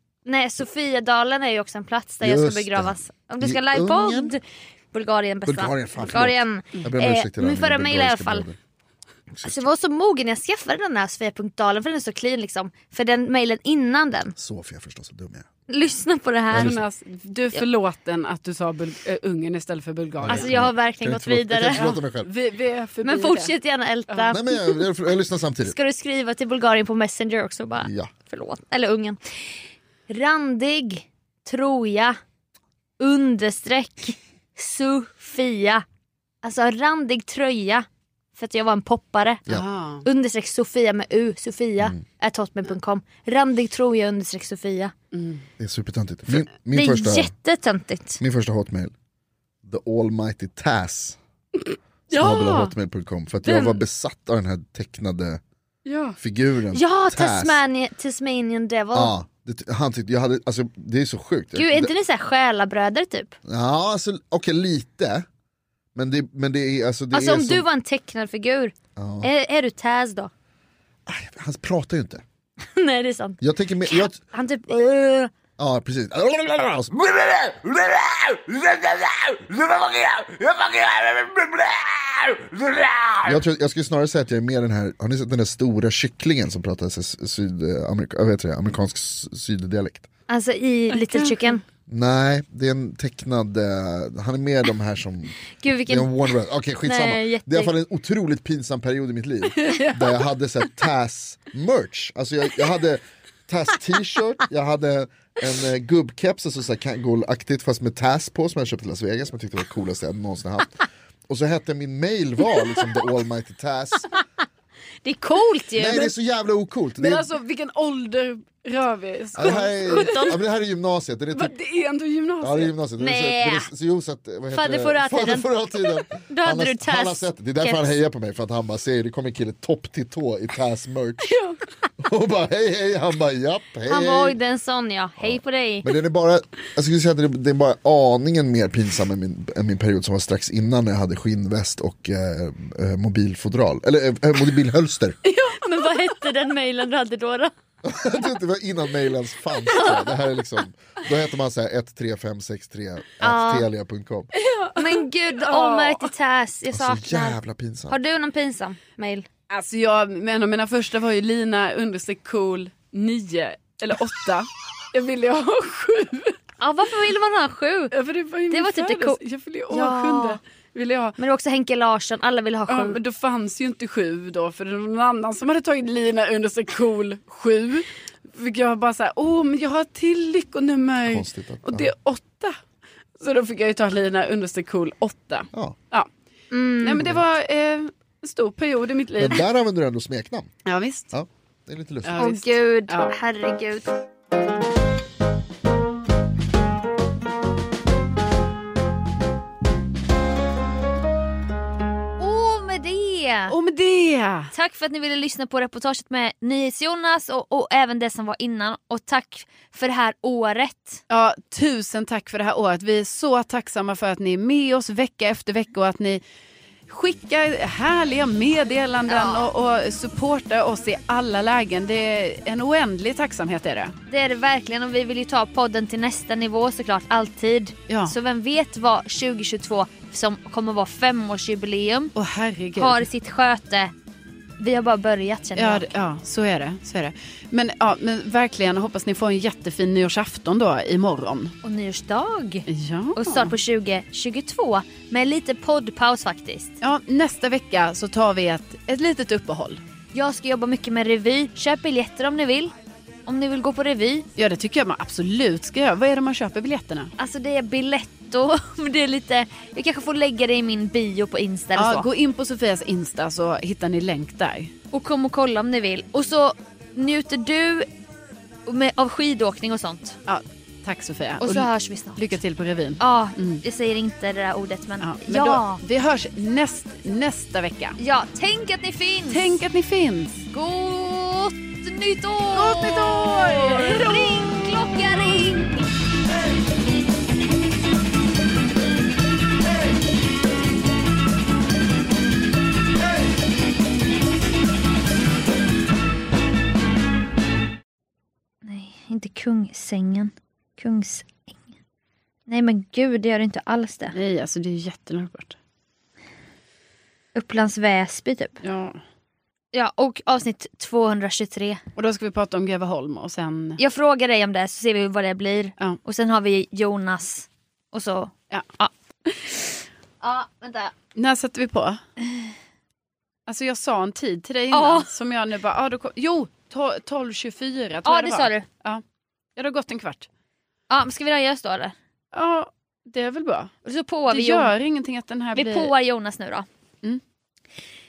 nej Sofiadalen är ju också en plats där jag Just ska begravas. Om du I ska Ungern? livepodd. Bulgarien bästa. Bulgarien, fan, förlåt. Bulgarien. Jag ber om Eh, ursäkt till alla min mina förra mail i alla bulgariska fall. bröder. Alltså jag var så mogen när jag skaffade den här Sofia.dalen för den är så clean liksom. För den mailen innan den. Sofia förstås, vad dum jag är. Lyssna på det här. Jonas, du är förlåten att du sa Bul- äh, Ungern istället för Bulgarien. Alltså jag har Kan verkligen jag gått inte förlåta- Eh, Jag kan inte vidare. förlåta mig själv. vi, vi är förbi Men fortsätt gärna älta. Nej men jag, jag, jag lyssnar samtidigt. Ska du skriva till Bulgarien på Messenger också bara? Ja. Förlåt. Eller Ungern. Randig, Troja, understreck, Sofia. Alltså randig tröja. För att jag var en poppare. det. Ah. Understreck Sofia med U, Sofia, Mm. at hotmail.com. Randig Troja understreck Sofia. Det är supertöntigt. Min, Det min, är första, jättetöntigt. min första hotmail, the almighty Taz. Ja, hotmail.com för att jag Den- var besatt av den här tecknade ja. figuren. Ja, Taz. Tasmanian, Tasmanian Devil. Ja, det, ty- han tyckte, jag hade, alltså, det är så sjukt. Gud, är inte Det- ni såhär själabröder typ? Ja, alltså, okej lite. Men det, men det är alltså... Det alltså är om som, du var en tecknad figur, är, är du Taz då? Han pratar ju inte. Nej det är sant. Jag tänker mer... Jag, Han typ... "Åh." ja, precis. Jag, tror, jag skulle snarare säga att jag är mer den här, har ni sett den där stora kycklingen som pratar så- s- sydamerika, jag vet det, amerikansk s- syddialekt? alltså i Little Chicken. Nej, det är en tecknad, eh, han är med de här som Gud Det är en vilken... Warner Brothers. Okej skitsamma. Nej, jätte- Det är i alla fall en otroligt pinsam period i mitt liv. där jag hade så här Taz merch. Alltså jag, jag hade Taz t-shirt, jag hade en eh, gubbkeps, alltså så här Kangol-aktigt fast med Taz på som jag köpte i Las Vegas som jag tyckte var det coolaste jag någonsin haft. Och så hette min mail var liksom The Almighty Taz. Det är coolt ju! Nej det är så jävla ocoolt. Det, Men är- alltså vilken ålder rör vi? ja, det, här är, ja, men det här är gymnasiet. Det är Va, typ, det är ändå gymnasiet. ja det är gymnasiet. Det är så- Nej. det är så- jo, så att, vad heter Fader det? förra Fader tiden. förra tiden. Då hade han, har- du Taz han har sett, det är därför keps. han hejar på mig, för att han bara ser det kommer en kille topp till tå i Taz merch. och bara hej hej, han bara japp hej. Han var oj hej. det är en sån ja, hej på dig. eh, Men den är bara, jag skulle säga att det- det är bara aningen mer pinsam än min, än min period som var strax innan när jag hade skinnväst och eh, eh, mobilfodral, eller eh, eh, mobilhölster. Men vad hette den mailen du hade då? då? Jag tror inte det var innan mailen fanns. tror jag. Det här är liksom, då heter man såhär 13563 telia.com. Men gud, almighty Taz, jag Så saknar. Alltså, jävla pinsamt. Har du någon pinsam mail? Alltså jag, men en av mina första var ju Lina understreck cool 9 eller 8. jag ville ju ha 7. Ja varför vill man ha sju? Ja, för det var, ju Det min var typ det födelse. cool- Jag ville ju Ja. ha sjunde. Ville jag. ha. Men det var också Henke Larsson, alla ville ha Ja, sju. men då fanns ju inte sju då för det var någon annan som hade tagit Lina understreck cool 7. Fick jag bara såhär, åh men jag har ett till lyckonummer. Konstigt att- och det är 8. Så då fick jag ju ta Lina understreck cool 8. Ja. Ja. Mm. Nej men det var eh, en stor period i mitt liv. Men där använder du ändå smeknamn. Ja visst. Ja, det är lite lustigt. Åh visst. gud, Ja. herregud. Åh, med det! Och med det. Tack för att ni ville lyssna på reportaget med NyhetsJonas och, och även det som var innan. Och tack för det här året. Ja, tusen tack för det här året. Vi är så tacksamma för att ni är med oss vecka efter vecka och att ni skickar härliga meddelanden och, och supportar oss i alla lägen. Det är en oändlig tacksamhet är det. Det är det verkligen och vi vill ju ta podden till nästa nivå såklart, alltid. Ja. Så vem vet vad 2022 som kommer vara femårsjubileum Åh herregud. har i sitt sköte Vi har bara börjat känner Ja, jag. det- ja så, är det, så är det. Men, ja, men verkligen, hoppas ni får en jättefin nyårsafton då imorgon. Och nyårsdag. Ja. Och start på 2022 med lite poddpaus faktiskt. ja, nästa vecka så tar vi ett, ett litet uppehåll. Jag ska jobba mycket med revy. Köp biljetter om ni vill. Om ni vill gå på revy. Ja, det tycker jag man absolut ska göra. Vad är det man köper biljetterna? Alltså det är Biletto. men Det är lite... Jag kanske får lägga det i min bio på Insta eller Ja, så. gå in på Sofias Insta så hittar ni länk där. Och kom och kolla om ni vill. Och så njuter du med, av skidåkning och sånt. Ja, tack Sofia. Och så hörs vi snart. lycka till på revyn. Ja, jag säger inte det där ordet men ja. Mm. men Ja, Då, vi hörs näst, nästa vecka. tänk att ni finns! Tänk att ni finns. Gott nytt år! Gott nytt år! Ring klocka ring! Nej, inte kungssängen. Kungsängen. Nej men gud, det gör inte alls det. Nej, alltså det är ju jättelångt bort. Upplands Väsby typ. Ja. Ja, och avsnitt 223. Och då ska vi prata om Greveholm och sen... Jag frågar dig om det så ser vi vad det blir. Ja. Och sen har vi Jonas och så. Ja. Ja, ja vänta. När sätter vi på? Alltså jag sa en tid till dig innan Ja. som jag nu bara... Ah, då kom... Jo, to- 12.24 tror Ja, jag det var. sa du. Ja. ja, det har gått en kvart. Ja, men ska vi röja oss då eller? Ja, det är väl bra. Och så påar Det Mm. vi Jonas. gör ingenting att den här Vi blir... påar Jonas nu då.